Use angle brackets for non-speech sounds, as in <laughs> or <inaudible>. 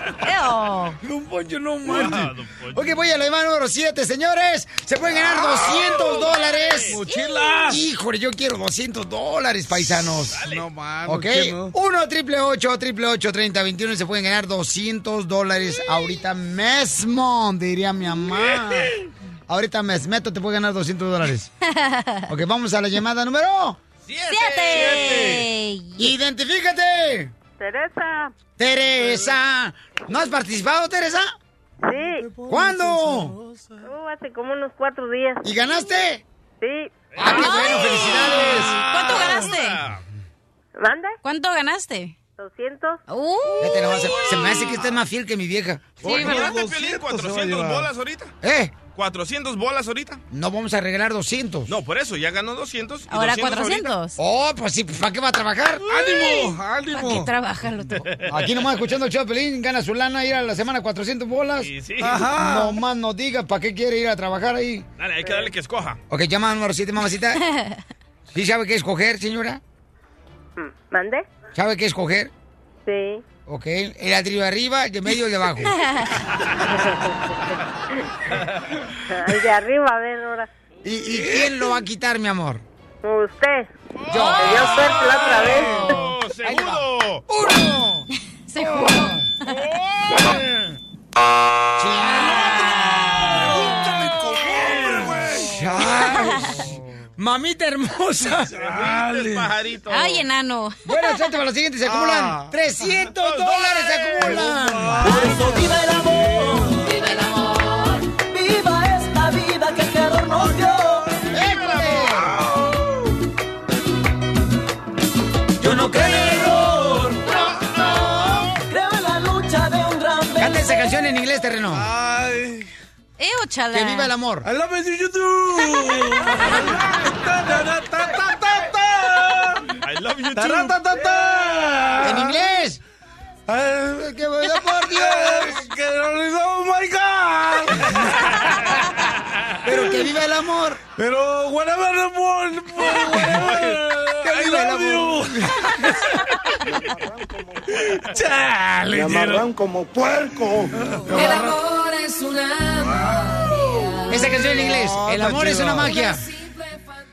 Eo. No, Poncho, no Ah, don Poncho. Ok, voy a la mano número 7, señores. Se pueden ganar 200 dólares. ¡Mochilas! Híjole, yo quiero 200 dólares, paisanos. No, mano, Ok, ¿qué no? 1 triple 8 triple 8 30 21 se pueden ganar 200 dólares ahorita mismo, diría mi mamá. Ahorita me meto, te puede ganar 200 dólares. Ok, vamos a la llamada número. ¡Siete! ¡Identifícate! Teresa, Teresa. ¿No has participado, Teresa? sí, ¿Cuándo? uh, hace como unos cuatro días, ¿Y ganaste? sí. ¡Ah, qué bueno! ¡Felicidades! ¿Cuánto ganaste? ¿Manda? ¿Cuánto ganaste? 200. Uh, Vete nomás, se- Se me hace que estés más fiel que mi vieja. Oye, ¿verdad? ¿no te peleé 400 Pues, bolas ahorita? ¿Eh? ¿400 bolas ahorita? No vamos a regalar 200. No, por eso, ya ganó 200. y ahora 400 ahorita. 400. Oh, pues sí, ¿para qué va a trabajar? ¡Ánimo! ¿Para qué ¡Ánimo! trabaja el otro? <laughs> Aquí nomás escuchando el show de Pelín, gana su lana, ir a la semana 400 bolas. Sí, sí. No más no diga, ¿para qué quiere ir a trabajar ahí? Dale, hay que darle que escoja. Ok, llama número 7, <laughs> mamacita. ¿Sí sabe qué escoger, señora? ¿Mande? ¿Sabe qué escoger? Sí. Ok, el ladrillo de arriba, el de medio y el de <laughs> abajo. Ay, de arriba, a ver ahora. ¿Y, y quién lo va a quitar, mi amor? Usted, Yo. que yo suerte la otra vez. ¡Oh, seguro! ¡Uno! <laughs> Se jugó. Ay, Mamita hermosa. ¡Dale! pajarito! Ah. Ay, enano. Buena suerte para los siguientes. Se Ah. acumulan 300 dólares. Se acumulan. Viva esta vida que el creador nos dio. ¡École! Yo no creo en el error. Creo en la lucha de un gran Canta esa canción Eh, Escúchala. Que viva el amor. I love you, <laughs> YouTube. I love you Taratata. En inglés. Ay, Eh, Que vaya <laughs> por Dios. Eh, que no le- oh my God. Pero que viva el amor. Pero whatever the world, whatever, Que I viva el love you. Chale, Jero. como puerco. El amor es una. Esa canción en inglés. No, El está amor es chido. una magia.